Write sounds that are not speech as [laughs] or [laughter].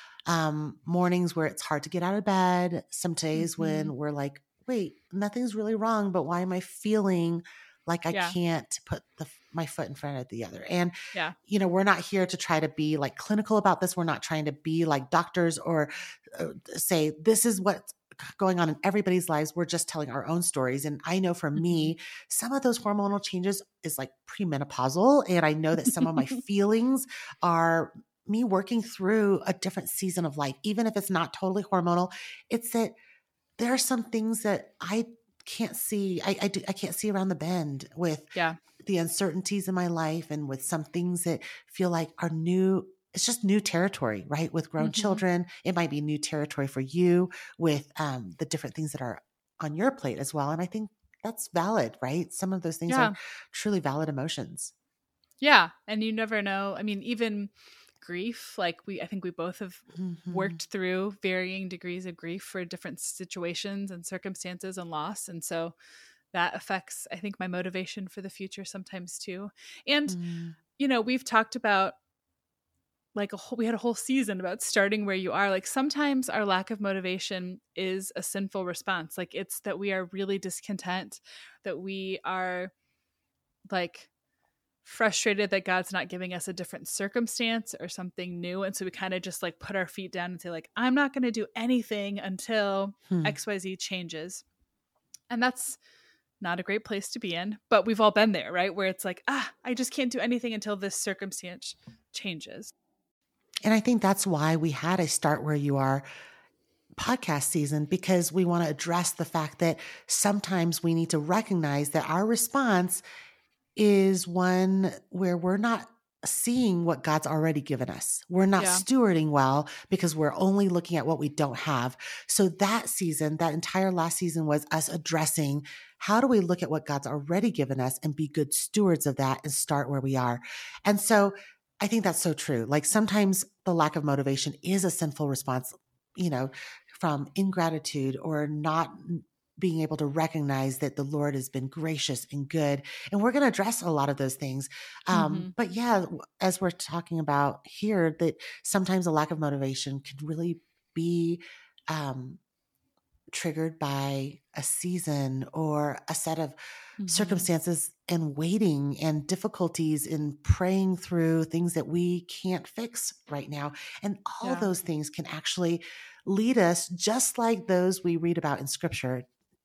Um, mornings where it's hard to get out of bed, some days mm-hmm. when we're like, wait, nothing's really wrong, but why am I feeling like I yeah. can't put the, my foot in front of the other? And, yeah. you know, we're not here to try to be like clinical about this. We're not trying to be like doctors or uh, say, this is what's going on in everybody's lives. We're just telling our own stories. And I know for me, mm-hmm. some of those hormonal changes is like premenopausal. And I know that some of my [laughs] feelings are me working through a different season of life, even if it's not totally hormonal. It's that there are some things that I can't see. I I, do, I can't see around the bend with yeah. the uncertainties in my life and with some things that feel like are new it's just new territory, right? With grown mm-hmm. children, it might be new territory for you with um, the different things that are on your plate as well. And I think that's valid, right? Some of those things yeah. are truly valid emotions. Yeah. And you never know. I mean, even grief, like we, I think we both have mm-hmm. worked through varying degrees of grief for different situations and circumstances and loss. And so that affects, I think, my motivation for the future sometimes too. And, mm. you know, we've talked about like a whole we had a whole season about starting where you are like sometimes our lack of motivation is a sinful response like it's that we are really discontent that we are like frustrated that god's not giving us a different circumstance or something new. And so we kind of just like put our feet down and say like i'm not going to do anything until hmm. xyz changes. And that's not a great place to be in but we've all been there right? Where it's like ah i just can't do anything until this circumstance changes. And I think that's why we had a start where you are podcast season because we want to address the fact that sometimes we need to recognize that our response is one where we're not seeing what God's already given us. We're not yeah. stewarding well because we're only looking at what we don't have. So that season, that entire last season was us addressing how do we look at what God's already given us and be good stewards of that and start where we are. And so I think that's so true. Like sometimes the lack of motivation is a sinful response, you know, from ingratitude or not being able to recognize that the Lord has been gracious and good. And we're going to address a lot of those things. Um, mm-hmm. But yeah, as we're talking about here, that sometimes a lack of motivation can really be um, triggered by a season or a set of mm-hmm. circumstances and waiting and difficulties in praying through things that we can't fix right now. And all yeah. those things can actually lead us, just like those we read about in scripture,